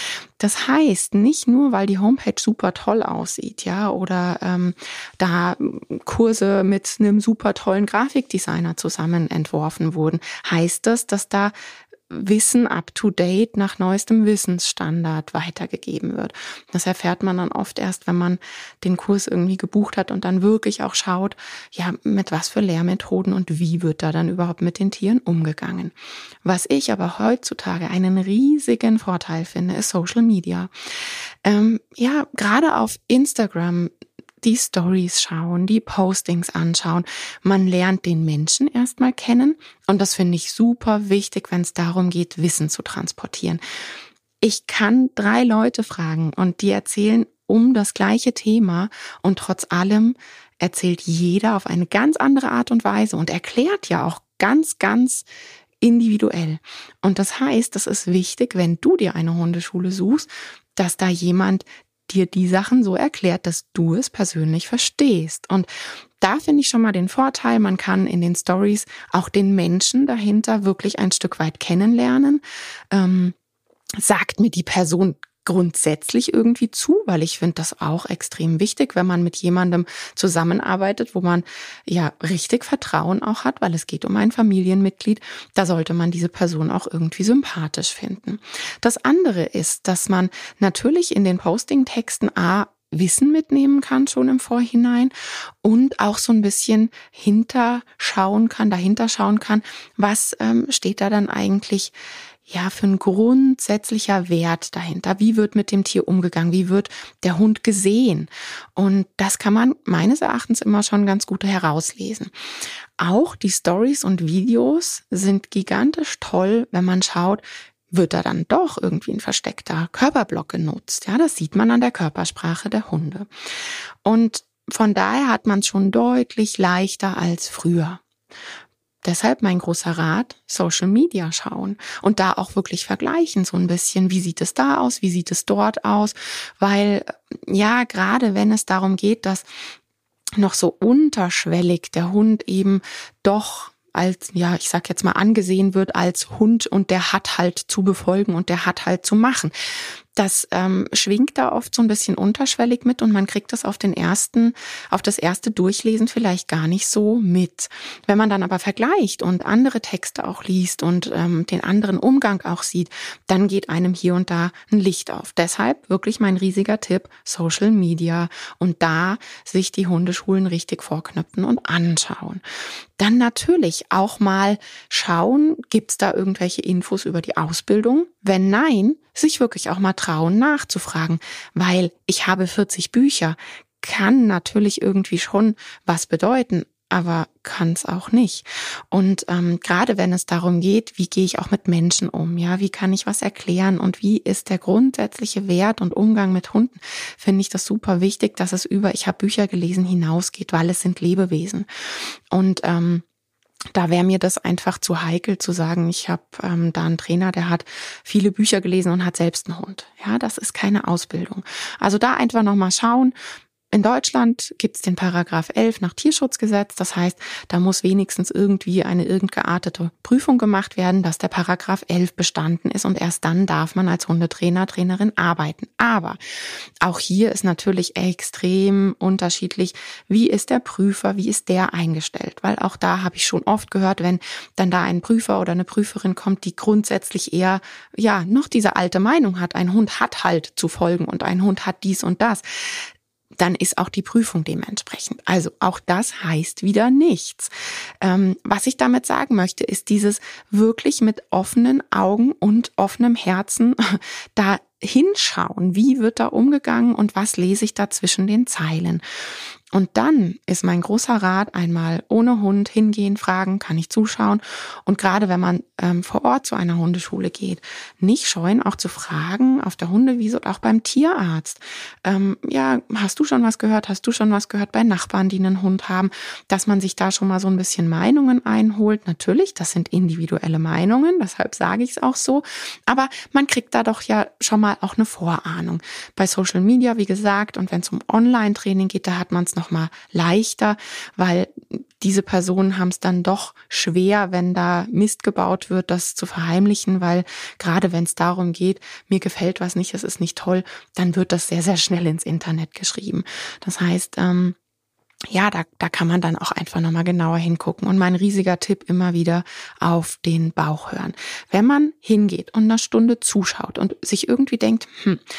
Das heißt, nicht nur, weil die Homepage super toll aussieht, ja, oder ähm, da Kurse mit einem super tollen Grafikdesigner zusammen entworfen wurden, heißt das, dass da Wissen up to date nach neuestem Wissensstandard weitergegeben wird. Das erfährt man dann oft erst, wenn man den Kurs irgendwie gebucht hat und dann wirklich auch schaut, ja, mit was für Lehrmethoden und wie wird da dann überhaupt mit den Tieren umgegangen. Was ich aber heutzutage einen riesigen Vorteil finde, ist Social Media. Ähm, ja, gerade auf Instagram die Stories schauen, die Postings anschauen. Man lernt den Menschen erstmal kennen und das finde ich super wichtig, wenn es darum geht, Wissen zu transportieren. Ich kann drei Leute fragen und die erzählen um das gleiche Thema und trotz allem erzählt jeder auf eine ganz andere Art und Weise und erklärt ja auch ganz, ganz individuell. Und das heißt, das ist wichtig, wenn du dir eine Hundeschule suchst, dass da jemand dir die Sachen so erklärt, dass du es persönlich verstehst. Und da finde ich schon mal den Vorteil, man kann in den Stories auch den Menschen dahinter wirklich ein Stück weit kennenlernen. Ähm, sagt mir die Person grundsätzlich irgendwie zu, weil ich finde das auch extrem wichtig, wenn man mit jemandem zusammenarbeitet, wo man ja richtig Vertrauen auch hat, weil es geht um ein Familienmitglied. Da sollte man diese Person auch irgendwie sympathisch finden. Das andere ist, dass man natürlich in den Posting-Texten A Wissen mitnehmen kann schon im Vorhinein und auch so ein bisschen hinterschauen kann, dahinter schauen kann, was ähm, steht da dann eigentlich ja, für ein grundsätzlicher Wert dahinter. Wie wird mit dem Tier umgegangen? Wie wird der Hund gesehen? Und das kann man meines Erachtens immer schon ganz gut herauslesen. Auch die Stories und Videos sind gigantisch toll, wenn man schaut, wird da dann doch irgendwie ein versteckter Körperblock genutzt. Ja, das sieht man an der Körpersprache der Hunde. Und von daher hat man es schon deutlich leichter als früher. Deshalb mein großer Rat, Social Media schauen und da auch wirklich vergleichen, so ein bisschen, wie sieht es da aus, wie sieht es dort aus, weil ja, gerade wenn es darum geht, dass noch so unterschwellig der Hund eben doch als, ja, ich sag jetzt mal, angesehen wird als Hund und der hat halt zu befolgen und der hat halt zu machen das ähm, schwingt da oft so ein bisschen unterschwellig mit und man kriegt das auf den ersten, auf das erste Durchlesen vielleicht gar nicht so mit. Wenn man dann aber vergleicht und andere Texte auch liest und ähm, den anderen Umgang auch sieht, dann geht einem hier und da ein Licht auf. Deshalb wirklich mein riesiger Tipp, Social Media und da sich die Hundeschulen richtig vorknöpfen und anschauen. Dann natürlich auch mal schauen, gibt's da irgendwelche Infos über die Ausbildung? Wenn nein, sich wirklich auch mal trauen nachzufragen, weil ich habe 40 Bücher, kann natürlich irgendwie schon was bedeuten, aber kann es auch nicht. Und ähm, gerade wenn es darum geht, wie gehe ich auch mit Menschen um, ja, wie kann ich was erklären und wie ist der grundsätzliche Wert und Umgang mit Hunden, finde ich das super wichtig, dass es über ich habe Bücher gelesen hinausgeht, weil es sind Lebewesen. Und ähm, da wäre mir das einfach zu heikel zu sagen, ich habe ähm, da einen Trainer, der hat viele Bücher gelesen und hat selbst einen Hund. Ja, das ist keine Ausbildung. Also da einfach nochmal schauen, in Deutschland gibt es den Paragraph 11 nach Tierschutzgesetz. Das heißt, da muss wenigstens irgendwie eine irgendeartete Prüfung gemacht werden, dass der Paragraph 11 bestanden ist und erst dann darf man als Hundetrainer, Trainerin arbeiten. Aber auch hier ist natürlich extrem unterschiedlich, wie ist der Prüfer, wie ist der eingestellt? Weil auch da habe ich schon oft gehört, wenn dann da ein Prüfer oder eine Prüferin kommt, die grundsätzlich eher, ja, noch diese alte Meinung hat, ein Hund hat halt zu folgen und ein Hund hat dies und das dann ist auch die Prüfung dementsprechend. Also auch das heißt wieder nichts. Ähm, was ich damit sagen möchte, ist dieses wirklich mit offenen Augen und offenem Herzen da hinschauen, wie wird da umgegangen und was lese ich da zwischen den Zeilen. Und dann ist mein großer Rat einmal ohne Hund hingehen, fragen, kann ich zuschauen. Und gerade wenn man ähm, vor Ort zu einer Hundeschule geht, nicht scheuen, auch zu fragen auf der Hundewiese und auch beim Tierarzt. Ähm, ja, hast du schon was gehört? Hast du schon was gehört bei Nachbarn, die einen Hund haben? Dass man sich da schon mal so ein bisschen Meinungen einholt. Natürlich, das sind individuelle Meinungen, deshalb sage ich es auch so. Aber man kriegt da doch ja schon mal auch eine Vorahnung. Bei Social Media, wie gesagt, und wenn es um Online-Training geht, da hat man es noch mal leichter, weil diese Personen haben es dann doch schwer, wenn da Mist gebaut wird, das zu verheimlichen, weil gerade wenn es darum geht, mir gefällt was nicht, es ist nicht toll, dann wird das sehr, sehr schnell ins Internet geschrieben. Das heißt, ähm, ja, da, da kann man dann auch einfach nochmal genauer hingucken. Und mein riesiger Tipp immer wieder auf den Bauch hören. Wenn man hingeht und eine Stunde zuschaut und sich irgendwie denkt, hm,